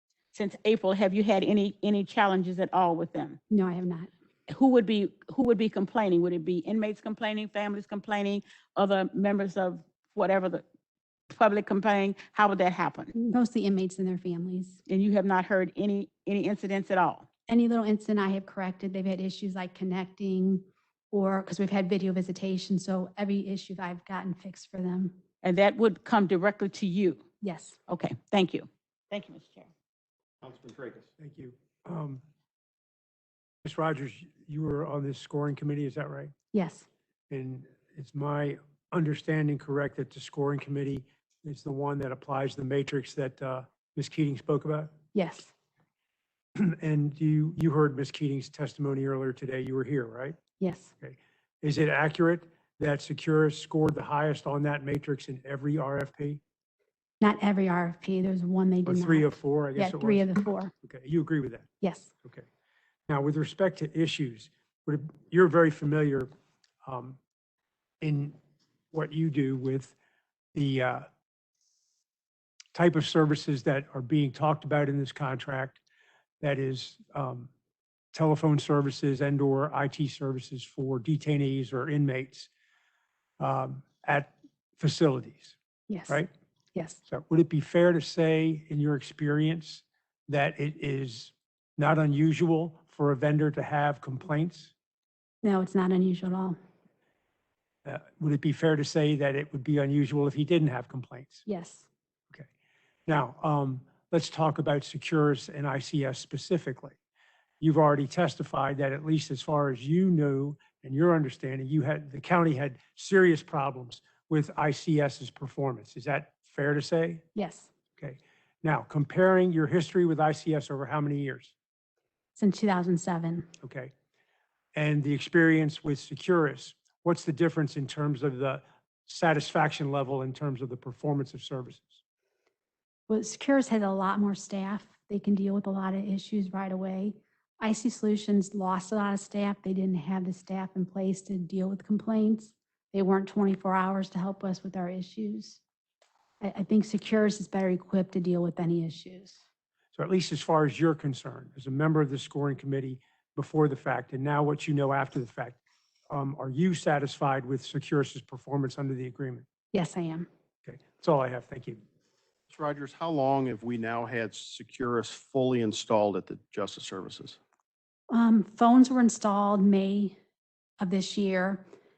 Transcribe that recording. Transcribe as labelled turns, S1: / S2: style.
S1: Since April, have you had any, any challenges at all with them?
S2: No, I have not.
S1: who would be, who would be complaining? Would it be inmates complaining, families complaining, other members of whatever the public complaining? How would that happen?
S2: Mostly inmates and their families.
S1: And you have not heard any, any incidents at all?
S2: Any little incident I have corrected, they've had issues like connecting or, because we've had video visitation, so every issue I've gotten fixed for them.
S1: And that would come directly to you?
S2: Yes.
S1: Okay, thank you. Thank you, Mr. Chair.
S3: Councilman Tracus.
S4: Thank you. Um, Ms. Rogers, you were on this scoring committee, is that right?
S2: Yes,
S4: And it's my understanding correct that the scoring committee is the one that applies the matrix that uh, Ms. Keating spoke about?
S2: yes,
S4: And you, you heard Ms. Keating's testimony earlier today, you were here, right?
S2: yes,
S4: Is it accurate that Securus scored the highest on that matrix in every RFP?
S2: not every RFP, there's one they
S4: Or
S2: did not.
S4: three of four, I guess
S2: Yeah,
S4: it was?
S2: three of the four,
S4: Okay, you agree with that?
S2: yes.
S4: Okay. Now, with respect to issues, would it- you're very familiar um, in what you do with the uh, type of services that are being talked about in this contract, that is um, telephone services and/or IT services for detainees or inmates um, at facilities,
S2: Yes.
S4: right?
S2: Yes,
S4: So would it be fair to say, in your experience, that it is not unusual for a vendor to have complaints?
S2: no, it's not unusual at all.
S4: Uh, Would it be fair to say that it would be unusual if he didn't have complaints?
S2: Yes,
S4: Now, um, let's talk about Securus and ICS specifically. You've already testified that at least as far as you knew and your understanding, you had, the county had serious problems with ICS's performance. Is that fair to say?
S2: yes,
S4: Okay. Now, comparing your history with ICS over how many years?
S2: since 2007.
S4: Okay. And the experience with Securus, what's the difference in terms of the satisfaction level in terms of the performance of services?
S2: Well, Securus has a lot more staff. They can deal with a lot of issues right away. IC Solutions lost a lot of staff. They didn't have the staff in place to deal with complaints. They weren't 24 hours to help us with our issues. I, I think Securus is better equipped to deal with any issues.
S4: So at least as far as you're concerned, as a member of the scoring committee before the fact, and now what you know after the fact, um, are you satisfied with Securus's performance under the agreement?
S2: Yes, I am.
S4: Okay, that's all I have. Thank you.
S3: Ms. Rogers, how long have we now had Securus fully installed at the Justice Services?
S2: Um, phones were installed May of this year.